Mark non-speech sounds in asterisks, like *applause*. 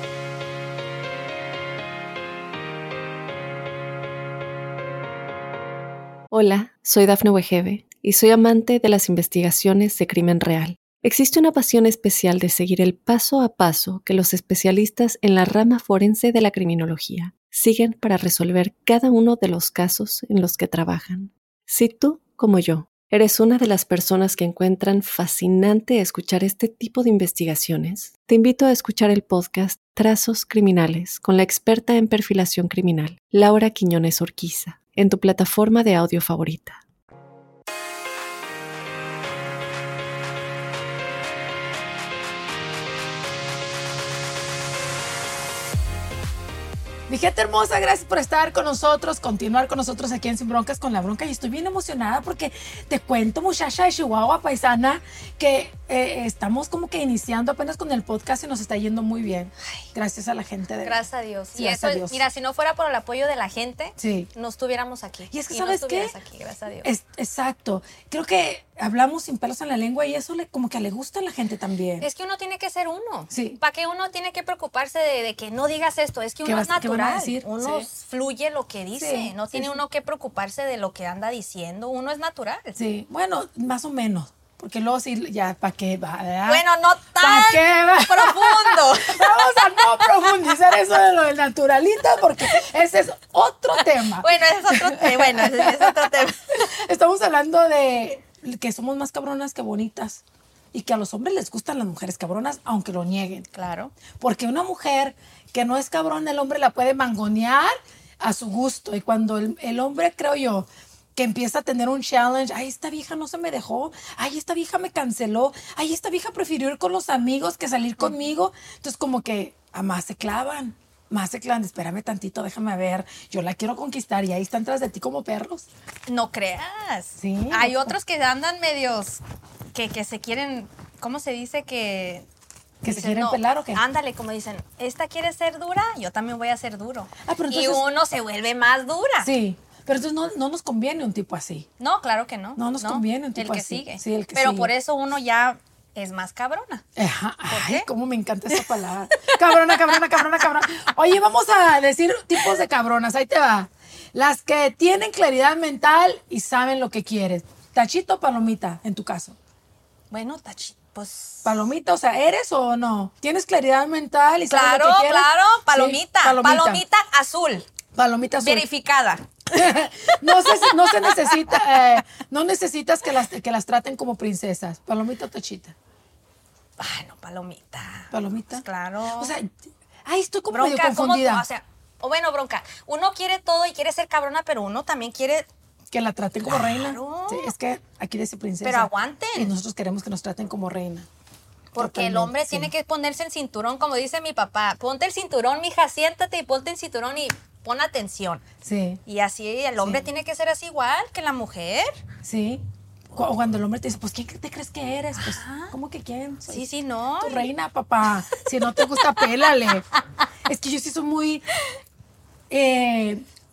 Hola, soy Dafne Wegebe y soy amante de las investigaciones de crimen real. Existe una pasión especial de seguir el paso a paso que los especialistas en la rama forense de la criminología siguen para resolver cada uno de los casos en los que trabajan. Si tú, como yo, eres una de las personas que encuentran fascinante escuchar este tipo de investigaciones, te invito a escuchar el podcast Trazos Criminales con la experta en perfilación criminal, Laura Quiñones Orquiza, en tu plataforma de audio favorita. Mi gente hermosa, gracias por estar con nosotros, continuar con nosotros aquí en Sin Broncas con la Bronca. Y estoy bien emocionada porque te cuento, muchacha de Chihuahua, paisana, que eh, estamos como que iniciando apenas con el podcast y nos está yendo muy bien. Gracias a la gente de. Gracias a Dios. Sí, y gracias eso, a Dios. mira, si no fuera por el apoyo de la gente, Sí. no estuviéramos aquí. Y es que, no ¿sabes qué? estuvieras aquí, gracias a Dios. Es- exacto. Creo que hablamos sin pelos en la lengua y eso le, como que le gusta a la gente también. Es que uno tiene que ser uno. Sí. ¿Para qué uno tiene que preocuparse de, de que no digas esto? Es que ¿Qué uno es vas- qué van a natural. decir? Uno Sí. fluye lo que dice. Sí, no sí, tiene sí. uno que preocuparse de lo que anda diciendo. Uno es natural. Sí. Bueno, más o menos. Porque luego sí, ya, ¿para qué va? verdad? Bueno, no ¿Pa' tan qué va? profundo. *laughs* Vamos a no profundizar eso de lo del naturalista porque ese es otro tema. bueno, ese es otro, te- bueno, ese es otro tema. Estamos hablando de que somos más cabronas que bonitas y que a los hombres les gustan las mujeres cabronas aunque lo nieguen. Claro. Porque una mujer que no es cabrona, el hombre la puede mangonear a su gusto. Y cuando el, el hombre, creo yo, que empieza a tener un challenge, ay, esta vieja no se me dejó, ay, esta vieja me canceló, ay, esta vieja prefirió ir con los amigos que salir conmigo. Entonces, como que a más se clavan. Más se clavan, espérame tantito, déjame ver. Yo la quiero conquistar y ahí están tras de ti como perros. No creas. Sí. Hay otros que andan medios que, que se quieren, ¿cómo se dice? Que, ¿Que se dicen, quieren pelar o qué? Ándale, como dicen, esta quiere ser dura, yo también voy a ser duro. Ah, pero y entonces- uno se vuelve más dura. Sí, pero entonces no, no nos conviene un tipo así. No, claro que no. No nos conviene un El tipo que así. sigue. Sí, el que Pero sigue. por eso uno ya es más cabrona. Ajá. Ay, qué? cómo me encanta esa palabra. Cabrona, cabrona, cabrona, cabrona. Oye, vamos a decir tipos de cabronas. Ahí te va. Las que tienen claridad mental y saben lo que quieres. Tachito o palomita, en tu caso. Bueno, Tachi, pues. Palomita, o sea, ¿eres o no? ¿Tienes claridad mental y sabes Claro, lo que quieres? claro, Sí, palomita, palomita, azul, Palomita azul. verificada. no, se, no se necesita, eh, no necesitas que las, que las traten como princesas. Palomita o tachita. Ay, no, palomita. Palomita. Pues claro. O sea, ay, estoy como medio bronca, ¿cómo? confundida. O sea, o bueno, bronca, uno quiere todo y quiere ser cabrona, pero uno también quiere Que la traten como reina. Claro. Sí, es que aquí dice princesa. Pero aguanten. Y nosotros queremos que nos traten como reina. Porque el Totalmente, hombre sí. tiene que ponerse el cinturón, como dice mi papá. Ponte el cinturón, mija, siéntate y ponte el cinturón y pon atención. Sí, Y así el hombre tiene que ser así igual que la mujer. sí. Cu- Cuando el hombre te dice, pues, ¿quién te crees que eres? Pues, ¿cómo que quién? Soy Sí, sí, no. Tu reina, papá. Si no te gusta, pélale. es que yo sí soy muy eh,